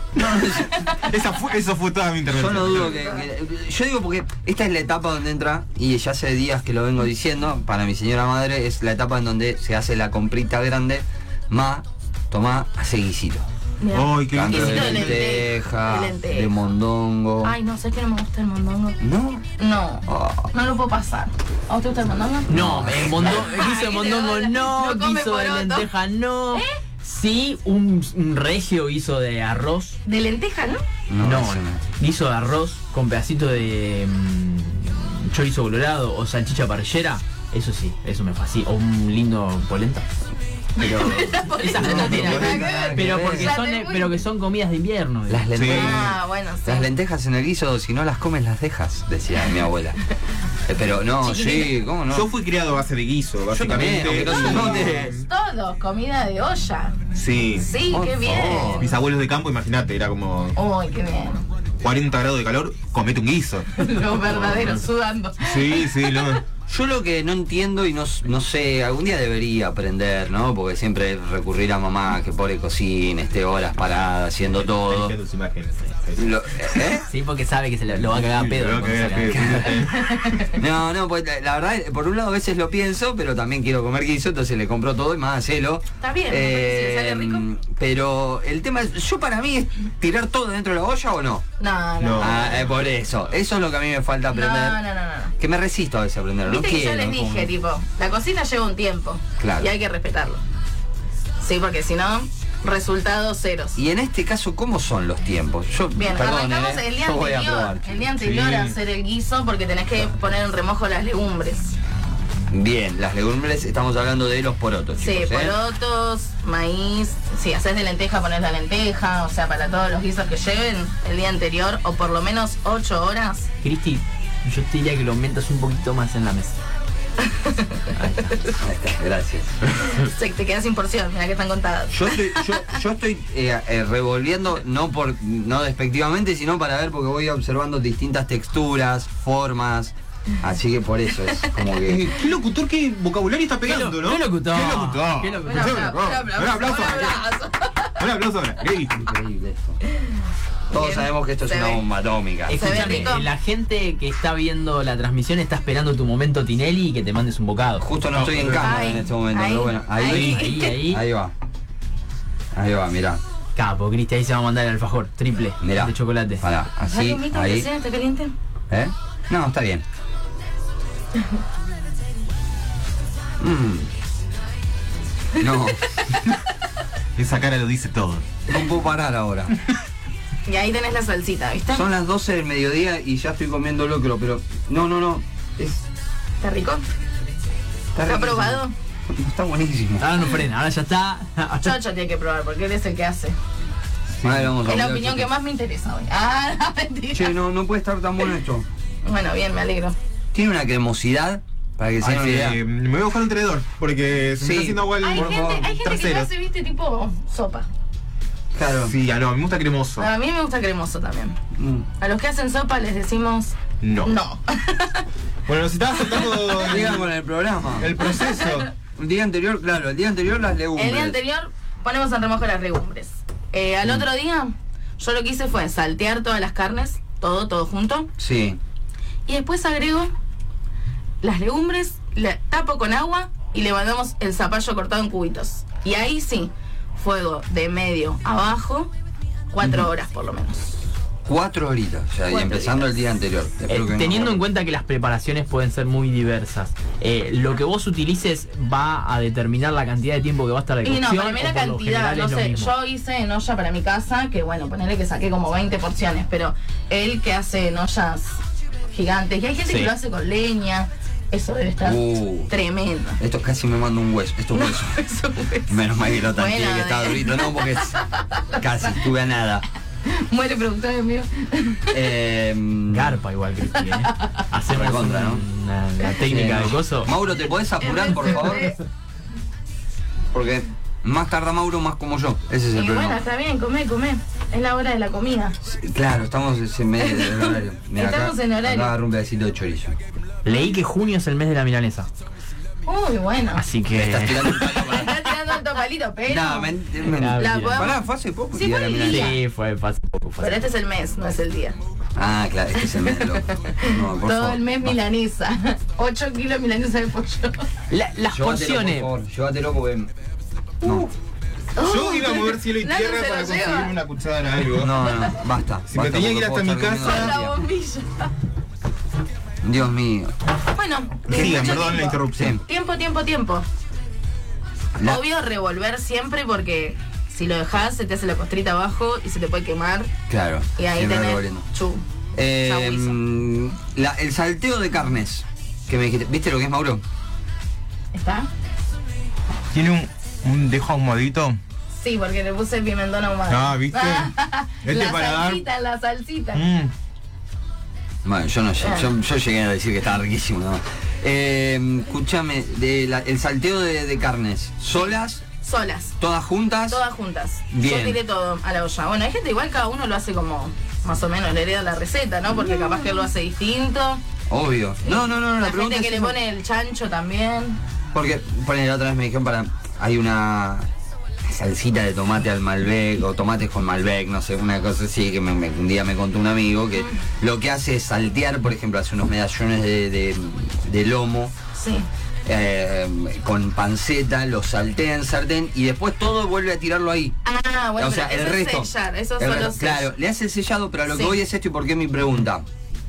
Esa fue- eso fue toda mi Yo intervención. no dudo que, que- Yo digo porque esta es la etapa donde entra, y ya hace días que lo vengo diciendo, para mi señora madre, es la etapa en donde se hace la comprita grande, más tomá, hace guisito. Mirá. Ay, qué Tanto lindo. de Guisito de lenteja, lenteja, de lenteja. de mondongo. Ay, no sé que no me gusta el mondongo. ¿No? No, Ah. no lo puedo pasar. ¿A usted gusta el mondongo? No, el mondongo, guiso de Ay, mondongo no, no, no come guiso de poroto. lenteja no. Sí, un, un regio guiso de arroz. De lenteja, ¿no? No, No, eso no. guiso de arroz con pedacitos de mm, chorizo colorado o salchicha parrillera. Eso sí, eso me fascina. O un lindo polenta. Pero esas No, cosas pero tienen- polenta nada que Pero ver. porque La son de- tengo pero y- que son comidas de invierno. Las digamos. lentejas. Ah, bueno, sí. Las lentejas en el guiso, si no las comes las dejas, decía mi abuela. Eh, Pero no, sí, ¿cómo no? Yo fui criado a base de guiso, básicamente. también, aunque no Y- se note. Todo, comida de olla. Sí. Sí, Por qué bien. favor. Mis abuelos de campo, imagínate, era como Uy, qué bien. 40 grados de calor, comete un guiso. Los verdaderos sudando. Sí, sí, no. Yo lo que no entiendo y no, s- no sé, algún día debería aprender, ¿no? Porque siempre recurrir a mamá que pobre cocina, esté horas parada, haciendo todo. Eligiendo sus imágenes. Lo- ¿eh? Sí, porque sabe que se lo, lo va a cagar a pedo. Creo cuando que- salga. No, no, pues la, la verdad, eh, por un lado a veces lo pienso, pero también quiero comer guiso, entonces le compro todo y más hacelo. Em, Está bien, me parece que sale rico. Pero el tema es, yo para mí es tirar todo dentro de la olla o no. No, no. No. Ah, eh, por eso. Eso es lo que a mí me falta No, aprender. no, no, no. no. Que me resisto a veces a aprender, no Viste que yo quiero, les no dije, como- tipo, la cocina lleva un tiempo. Claro. Y hay que respetarlo. Sí, porque si no, resultados ceros. Y en este caso, ¿cómo son los tiempos? Yo, Bien, perdón, arrancamos eh, el día yo voy a anterior, probar. el día anterior Sí. a hacer el guiso porque tenés que poner en remojo las legumbres. Bien, las legumbres, estamos hablando de los porotos, Sí, chicos, ¿eh? porotos, maíz, si haces de lenteja ponés la lenteja, o sea, para todos los guisos que lleven el día anterior o por lo menos 8 horas. Cristi, yo te diría que lo aumentas un poquito más en la mesa. Ahí está, gracias. Se te quedas sin porción, mira que están contadas. Yo estoy, yo, yo estoy eh, eh, revolviendo, no por no despectivamente, sino para ver porque voy observando distintas texturas, formas. Así que por eso es como que. Eh, Qué locutor, qué vocabulario está pegando, Qué ¿no? lo- qué locutor. Qué locutor. Qué locutor. Un aplauso, un aplauso, Un aplauso. un aplauso. Un aplauso ahora. Ey. Increíble esto. Todos Bien, sabemos que esto es se una ve. bomba atómica. ve Escúchame, rico. la gente que está viendo la transmisión está esperando tu momento Tinelli y que te mandes un bocado. Justo no estoy en cámara Ay, en este momento, ahí, pero bueno, Ahí, ahí, ahí, ahí. ahí va. Ahí va, mirá. Capo, Cristi, ahí se va a mandar el alfajor, triple, Mirá. de chocolate. Pará, Dale así, un mito, que ahí. sea, ¿Está caliente? ¿Eh? No, está bien. Mm. No, Esa cara lo dice todo. no puedo parar ahora. Y ahí tenés la salsita, ¿viste? Son las 12 del mediodía y ya estoy comiendo locro, pero no, no, no. Es, ¿Está rico? está ¿Está Ah, riquísimo. probado? No, Está buenísimo. Ahora Ah, no frena, ahora ya está. Chocho tiene que probar porque él es el que hace. Madre, vamos a Es la comer opinión que chocho. más me interesa hoy. Ah, no, mentira. Che, no, no puede estar tan bueno esto. Bueno, bien, me alegro. Tiene una cremosidad, para que se den una Ay, idea. eh, me voy a buscar un tenedor porque se Sí. me está haciendo agua el Hay Por gente, favor, hay gente que lo trasero. hace, viste, tipo sopa. Claro. Sí, ah, no, me gusta cremoso. A mí me gusta cremoso también. Mm. A los que hacen sopa les decimos No. no. Bueno, nos estaba saltando Digan con el- el programa. el proceso. El día anterior, claro, el día anterior las legumbres. El día anterior ponemos en remojo las legumbres. Eh, al otro día, yo lo que hice fue saltear todas las carnes, todo, todo junto. Sí. Y después agrego las legumbres, la tapo con agua y le mandamos el zapallo cortado en cubitos. Y ahí sí, fuego de medio abajo, cuatro horas por lo menos. Cuatro horitas, o sea, y Cuatro empezando el día anterior. Eh, Espero que no- teniendo en cuenta que las preparaciones pueden ser muy diversas, eh, lo que vos utilices va a determinar la cantidad de tiempo que va a estar la Y cocción. no, para mí o la por lo cantidad, general no es lo sé, mismo. yo hice en olla para mi casa, que bueno, ponerle que saqué como 20 porciones, pero él que hace en ollas gigantes, y hay gente Sí. que lo hace con leña, eso debe estar Uh. tremendo. Esto casi me manda un hueso, esto es hueso. Eso es- Menos mal que lo tanteé, Bueno, que estaba de- durito, no, porque es- casi estuve a nada. Muere productor en vivo. Eh, Garpa igual que tiene. ¿eh? Hacemos Recontra, un- una, la técnica eh, de coso. Mauro, ¿te podés apurar, por favor? Eh, Porque más tarda Mauro, más como yo. Ese es el Y bueno, problema. está bien, come, come. Es la hora de la comida. Claro, estamos en medio del horario. Mirá, Estamos acá- en horario. Acá agarro un pedacito de chorizo. Eh. Leí que junio es el mes de la milanesa. Uy, bueno. Así que. Estás tirando un palo para... Está tirando alto palito, pero. No, men- men- Ah, La bien. podemos- Pará, fue hace poco. Sí, que fue era el milanesa. día. Sí, fue, fue hace poco. fue hace Pero este es el mes, no es el día. Ah, claro, es que se me loco. No, por Todo favor. el mes milanesa. 8 kilos de milanesa de pollo. poco. La- las Llévatelo, porciones. Por favor, llévatelo porque. No, Yo iba a mover cielo y Nadie tierra Oh, se lo para lleva. conseguir una cuchara de algo. no, no, no, basta. Si me basta, tenía porque que ir hasta puedo mi estar casa- Con la durmiendo todo el bombilla. día. Dios mío. Bueno, eh, Sigan, mucho perdón la tiempo. interrupción. Tiempo, tiempo, tiempo. La- Obvio revolver siempre porque si lo dejas se te hace la costrita abajo y se te puede quemar. Claro. Y ahí siempre tenés revolviendo. chu. Eh, Sabuizo. la- el salteo de carnes. Que me dijiste, ¿viste lo que es Mauro? ¿Está? Tiene un, un dejo ahumadito. Sí, porque le puse pimentón ahumado. Ah, ¿viste? Este la para dar- salsita, la salsita. Mm, Bueno, yo no sé, Eh. yo, yo llegué a decir que estaba riquísimo nada más. Eh, escúchame, de la- el salteo de, de carnes, solas, Solas, todas juntas. todas juntas. Bien. Yo tiré todo a la olla. Bueno, hay gente igual, cada uno lo hace como más o menos, le hereda la receta, ¿no? Mm. Porque capaz que él lo hace distinto. Obvio. No, no, no, no, la, la pregunta gente que es eso. le pone el chancho también. Porque, ponen la otra vez me dijeron para. Hay una salsita de tomate al Malbec o tomates con Malbec, no sé, una cosa así que me- me- un día me contó un amigo que lo que hace es saltear, por ejemplo, hace unos medallones de, de- de lomo Sí. eh, con panceta, lo saltea en sartén y después todo vuelve a tirarlo ahí. Ah, bueno, o sea, pero el eso resto. es sellar, eso el solo resto, es- Claro, le hace el sellado, pero a lo Sí. que voy es esto y por qué mi pregunta.